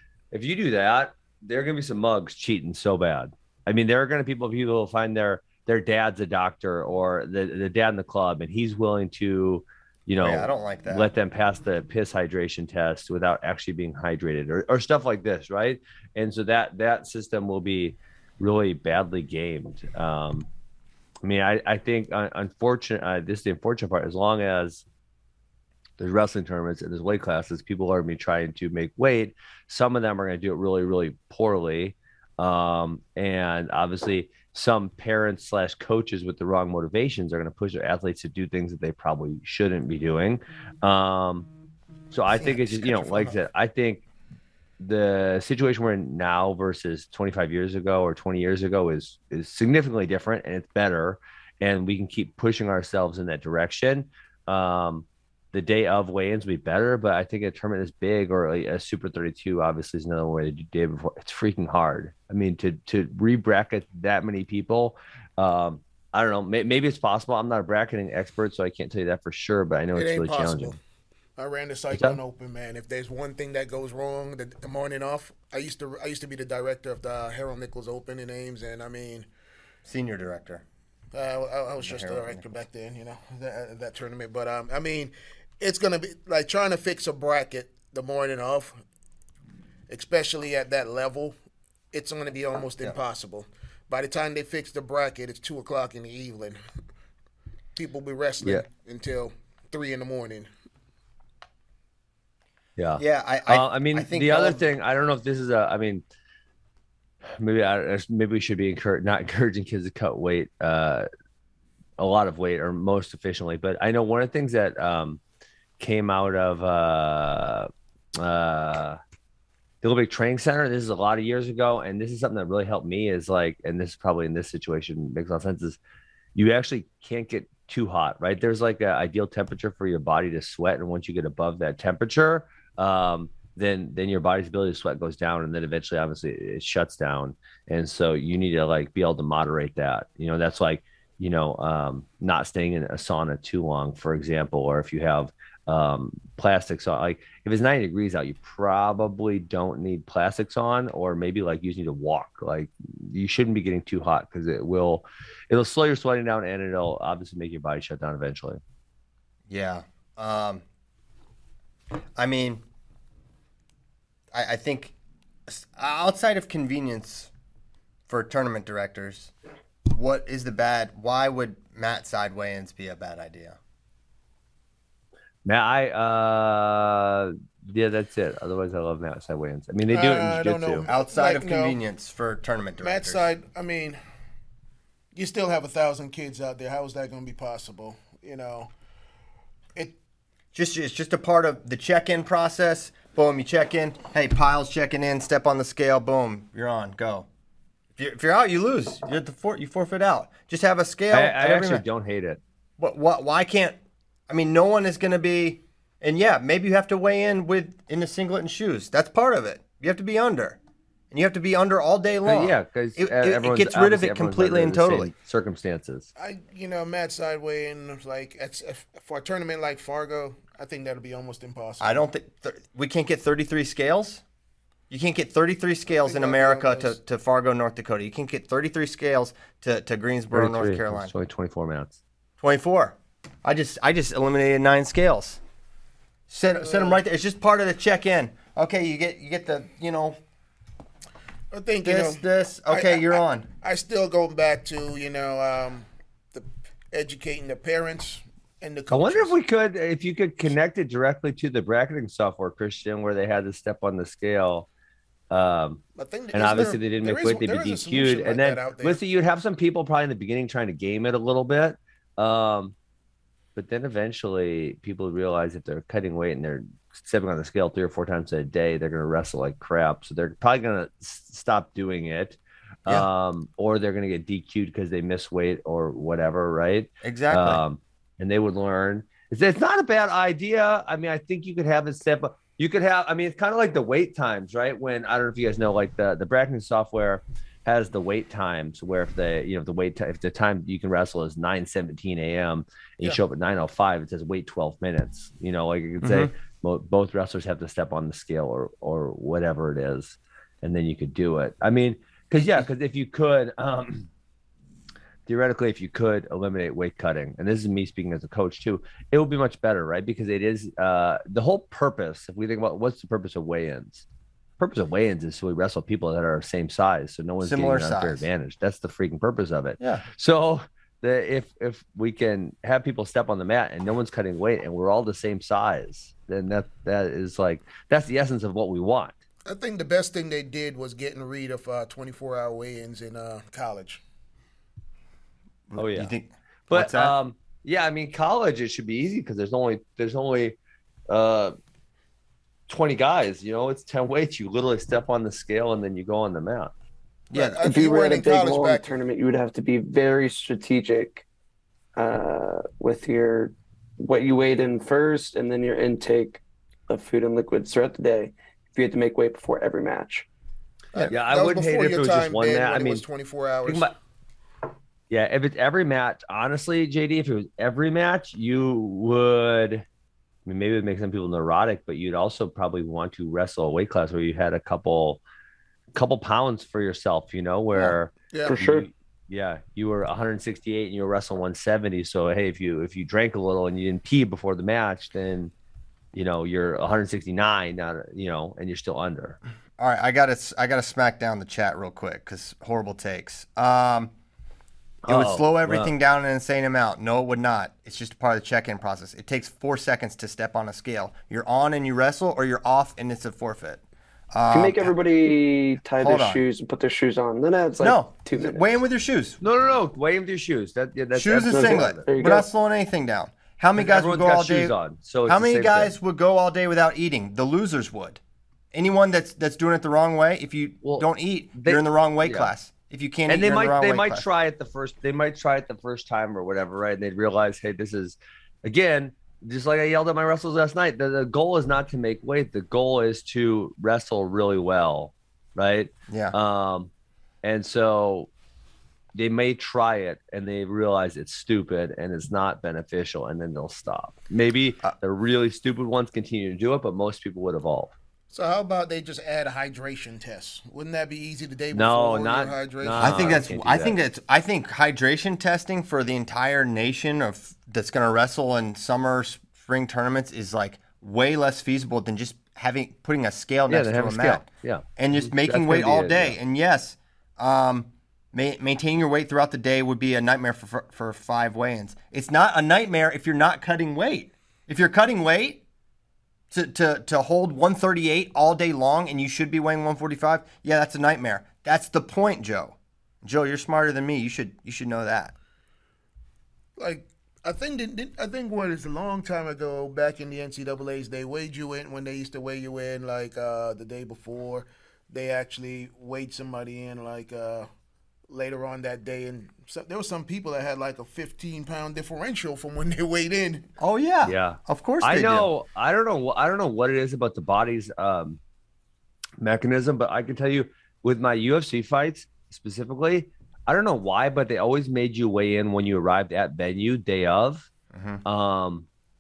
if you do that there are gonna be some mugs cheating so bad i mean there are gonna people people will find their their dad's a doctor or the the dad in the club and he's willing to you know Yeah, I don't like that. let them pass the piss hydration test without actually being hydrated or, or stuff like this right and so that that system will be really badly gamed um I mean, I, I think uh, unfortunate. Uh, this is the unfortunate part. As long as there's wrestling tournaments and there's weight classes, people are going to be trying to make weight. Some of them are going to do it really, really poorly, um, and obviously, some parents slash coaches with the wrong motivations are going to push their athletes to do things that they probably shouldn't be doing. Um, so I think it's just you know, like I said, I think the situation we're in now versus 25 years ago or 20 years ago is is significantly different and it's better and we can keep pushing ourselves in that direction. Um the day of weigh-ins will be better but i think a tournament is big or a, a super 32 obviously is another way to do day before it's freaking hard i mean to to re-bracket that many people um i don't know may, maybe it's possible i'm not a bracketing expert so i can't tell you that for sure but i know It it's really possible. challenging I ran the that? Cyclone Open, man. If there's one thing that goes wrong the, the morning off, I used to I used to be the director of the Harold Nichols Open in Ames, and I mean, Senior director. uh, I, I was just the Harold director back then, you know, that, that tournament. But um, I mean, it's gonna be like trying to fix a bracket the morning of, especially at that level. It's going to be almost impossible. By the time they fix the bracket, it's two o'clock in the evening. People be wrestling Yeah. until three in the morning. yeah Yeah, I I, I, uh, I mean, I think the other all- thing, I don't know if this is a, I mean, maybe I, maybe we should be encouraged, not encouraging kids to cut weight, uh, a lot of weight or most efficiently. But I know one of the things that um, came out of uh, uh, the Olympic Training Center. This is a lot of years ago, and this is something that really helped me. Is like, and this is probably in this situation makes a lot of sense. Is you actually can't get too hot, right? There's like an ideal temperature for your body to sweat, and once you get above that temperature, um, then then your body's ability to sweat goes down, and then eventually, obviously, it shuts down. And so you need to like be able to moderate that. You know, that's like you know um, not staying in a sauna too long, for example, or if you have um, plastics on. Like if it's 90 degrees out, you probably don't need plastics on, or maybe like you need to walk. Like you shouldn't be getting too hot because it will, it'll slow your sweating down and it'll obviously make your body shut down eventually. Yeah. Um, I mean, I, I think outside of convenience for tournament directors, what is the bad? Why would mat side weigh-ins be a bad idea? Matt, I uh yeah, that's it. Otherwise, I love mat side weigh-ins. I mean, they do it in Uh, jiu-jitsu. Outside Like, of no. convenience for tournament Matt directors. side, I mean, you still have a thousand kids out there. How is that going to be possible? You know, it. Just it's just a part of the check-in process. Boom, you check in. Hey, Pyles checking in. Step on the scale. Boom, you're on. Go. If you're, if you're out, you lose. You're at the for, you forfeit out. Just have a scale. I, I actually ma- don't hate it. What, what, why can't? I mean, no one is going to be. And yeah, maybe you have to weigh in with in the singlet and shoes. That's part of it. You have to be under, and you have to be under all day But long. yeah, because uh, it, it- it gets rid of it completely and totally. Circumstances. I, you know, Matt Sideway and like it's, if, uh, for a tournament like Fargo, I think that'll be almost impossible. I don't think th- we can't get 33 scales. You can't get 33 scales in America to, to Fargo, North Dakota. You can't get 33 scales to, to Greensboro, North Carolina. It's only 24 minutes. 24. I just I just eliminated nine scales. Set set them right there. It's just part of the check in. Okay, you get you get the you know I think this you know, this. Okay, I- you're on. I still go back to you know um, the educating the parents and the I wonder if we could, if you could connect it directly to the bracketing software, Christian, where they had to step on the scale. Um, I think and is obviously there- they didn't make is- weight; they'd be is DQ'd. like and then, that out there. listen, you'd have some people probably in the beginning trying to game it a little bit, um, but then eventually people realize if they're cutting weight and they're stepping on the scale three or four times a day, they're going to wrestle like crap. So they're probably going to stop doing it, Yeah. um, or they're going to get DQ'd because they miss weight or whatever, right? Exactly. um, and they would learn. It's, it's not a bad idea. I mean, I think you could have it step up. You could have. I mean, it's kind of like the wait times, right? When I don't know if you guys know, like the the bracketing software has the wait times where if the you know if the wait time if the time you can wrestle is 9 17 a.m and you show up at 905 it says wait 12 minutes you know like you could say mo- both wrestlers have to step on the scale or or whatever it is and then you could do it i mean because yeah because if you could um theoretically, if you could eliminate weight cutting, and this is me speaking as a coach too, it would be much better, right? Because it is uh, the whole purpose. If we think about what's the purpose of weigh-ins, purpose of weigh-ins is so we wrestle people that are the same size, so no one's Similar getting an unfair size. advantage. That's the freaking purpose of it. yeah. So the if if we can have people step on the mat and no one's cutting weight and we're all the same size, then that that is like that's the essence of what we want. I think the best thing they did was getting rid of uh, 24 hour weigh-ins in uh, college. Oh yeah. You think? But um, yeah, I mean, college it should be easy because there's only there's only uh, twenty guys. You know, it's ten weights. You literally step on the scale and then you go on the mat. Yeah. Right, if you were weren't a big college long back- tournament, you would have to be very strategic uh, with your what you weighed in first, and then your intake of food and liquids throughout the day. If you had to make weight before every match, Yeah, I wouldn't hate it if it was just one Ben, mat. when I it mean, was 24 hours. think about- yeah, if it's every match, honestly, JD, if it was every match, you would. I mean, maybe it would make some people neurotic, but you'd also probably want to wrestle a weight class where you had a couple, couple pounds for yourself. You know, where yeah. for sure. you- yeah, you were 168 and you were wrestling 170. So hey, if you if you drank a little and you didn't pee before the match, then you know you're 169, not you know, and you're still under. All right, I got to I got to smack down the chat real quick because horrible takes. Um, it would Oh, slow well. everything down an insane amount. No, it would not. It's just a part of the check-in process. It takes four seconds to step on a scale. You're on and you wrestle, or you're off and it's a forfeit. If you Um, make everybody tie their on. shoes and put their shoes on, then that's like no, two minutes. weigh in with your shoes. No, no, no. Weigh him with your shoes. That yeah, that's shoes and singlet. We're go. not slowing anything down. How many guys would go got all day? shoes on, so How many guys thing. would go all day without eating? The losers would. Anyone that's that's doing it the wrong way, if you Well, don't eat, they- you're in the wrong weight yeah. class. If you can't and they might the they might class. try it the first they might try it the first time or whatever right and they'd realize hey this is again just like I yelled at my wrestlers last night, the, the goal is not to make weight. The goal is to wrestle really well, right? Yeah. Um, and so they may try it and they realize it's stupid and it's not beneficial, and then they'll stop. Maybe Uh, the really stupid ones continue to do it, but most people would evolve. So how about they just add a hydration test? Wouldn't that be easy the day before? No, not- hydration. no. I think that's. can't I that. think that's. I think hydration testing for the entire nation of that's going to wrestle in summer, spring tournaments is like way less feasible than just having putting a scale Yeah, next then to have a a scale. mat. Yeah. and just making gonna weight be all it, day. yeah. And yes, um, ma- maintaining your weight throughout the day would be a nightmare for, for for five weigh-ins. It's not a nightmare if you're not cutting weight. If you're cutting weight to to to hold 138 all day long and you should be weighing 145, yeah, that's a nightmare. That's the point, Joe. Joe, you're smarter than me. You should you should know that. like I think I think what is a long time ago back in the NCAA's they weighed you in when they used to weigh you in like uh, the day before they actually weighed somebody in like uh, later on that day and so, there were some people that had like a 15 pound differential from when they weighed in. Oh yeah, Yeah. Of course, I they do. know. I don't know. I don't know what it is about the body's um, mechanism, but I can tell you with my UFC fights specifically, I don't know why, but they always made you weigh in when you arrived at venue day of, Mhm. um,